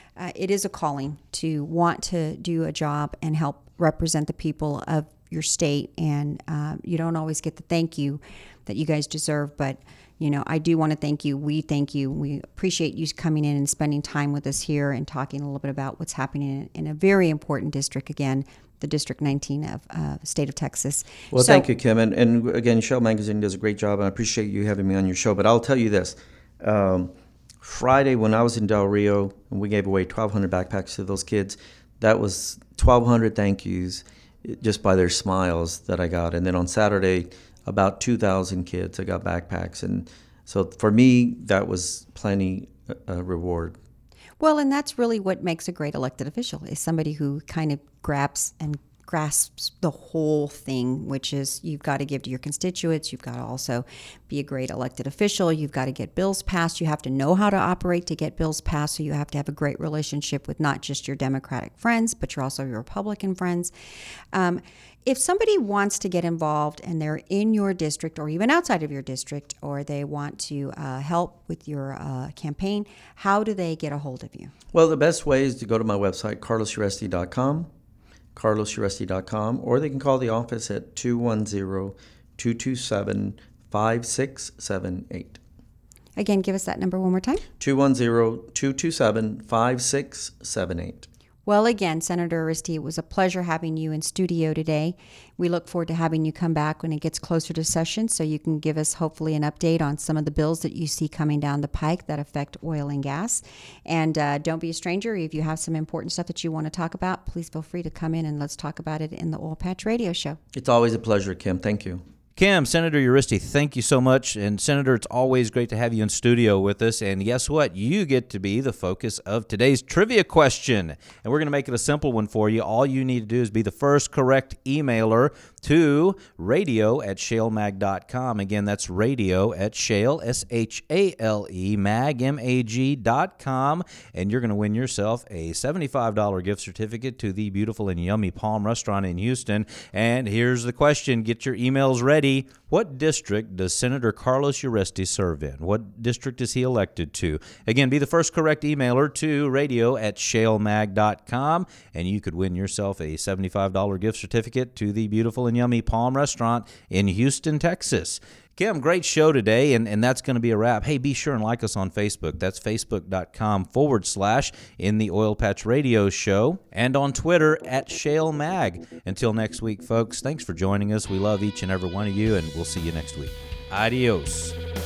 uh, it is a calling to want to do a job and help represent the people of your state. And uh, you don't always get the thank you that you guys deserve, but you know, I do want to thank you. We thank you. We appreciate you coming in and spending time with us here and talking a little bit about what's happening in, in a very important district again, the District 19 of uh, state of Texas. Well, so, thank you, Kim. And, and again, Shale Magazine does a great job, and I appreciate you having me on your show. But I'll tell you this. Um, Friday, when I was in Del Rio, and we gave away 1,200 backpacks to those kids, that was 1,200 thank yous just by their smiles that I got. And then on Saturday, about 2,000 kids. I got backpacks. And so for me, that was plenty a uh, reward. Well, and that's really what makes a great elected official is somebody who kind of grabs and grasps the whole thing, which is you've got to give to your constituents, you've got to also be a great elected official, you've got to get bills passed, you have to know how to operate to get bills passed, so you have to have a great relationship with not just your Democratic friends, but you're also your Republican friends. Um, if somebody wants to get involved and they're in your district or even outside of your district or they want to uh, help with your uh, campaign, how do they get a hold of you? Well, the best way is to go to my website, carlosuresti.com, carlosuresti.com, or they can call the office at 210 227 5678. Again, give us that number one more time 210 227 5678. Well, again, Senator Uresti, it was a pleasure having you in studio today. We look forward to having you come back when it gets closer to session so you can give us hopefully an update on some of the bills that you see coming down the pike that affect oil and gas. And uh, don't be a stranger. If you have some important stuff that you want to talk about, please feel free to come in and let's talk about it in the Oil Patch Radio Show. It's always a pleasure, Kim. Thank you. Kim, Senator Uresti, thank you so much. And Senator, it's always great to have you in studio with us. And guess what? You get to be the focus of today's trivia question. And we're going to make it a simple one for you. All you need to do is be the first correct emailer to radio at shalemag.com. Again, that's radio at shale, S H A L E, mag, M A G.com. And you're going to win yourself a $75 gift certificate to the beautiful and yummy Palm Restaurant in Houston. And here's the question get your emails ready already. What district does Senator Carlos Uresti serve in? What district is he elected to? Again, be the first correct emailer to radio at shalemag.com, and you could win yourself a $75 gift certificate to the beautiful and yummy Palm Restaurant in Houston, Texas. Kim, great show today, and, and that's going to be a wrap. Hey, be sure and like us on Facebook. That's facebook.com forward slash in the Oil Patch Radio Show, and on Twitter at Shale Mag. Until next week, folks, thanks for joining us. We love each and every one of you, and we'll see you next week. Adios.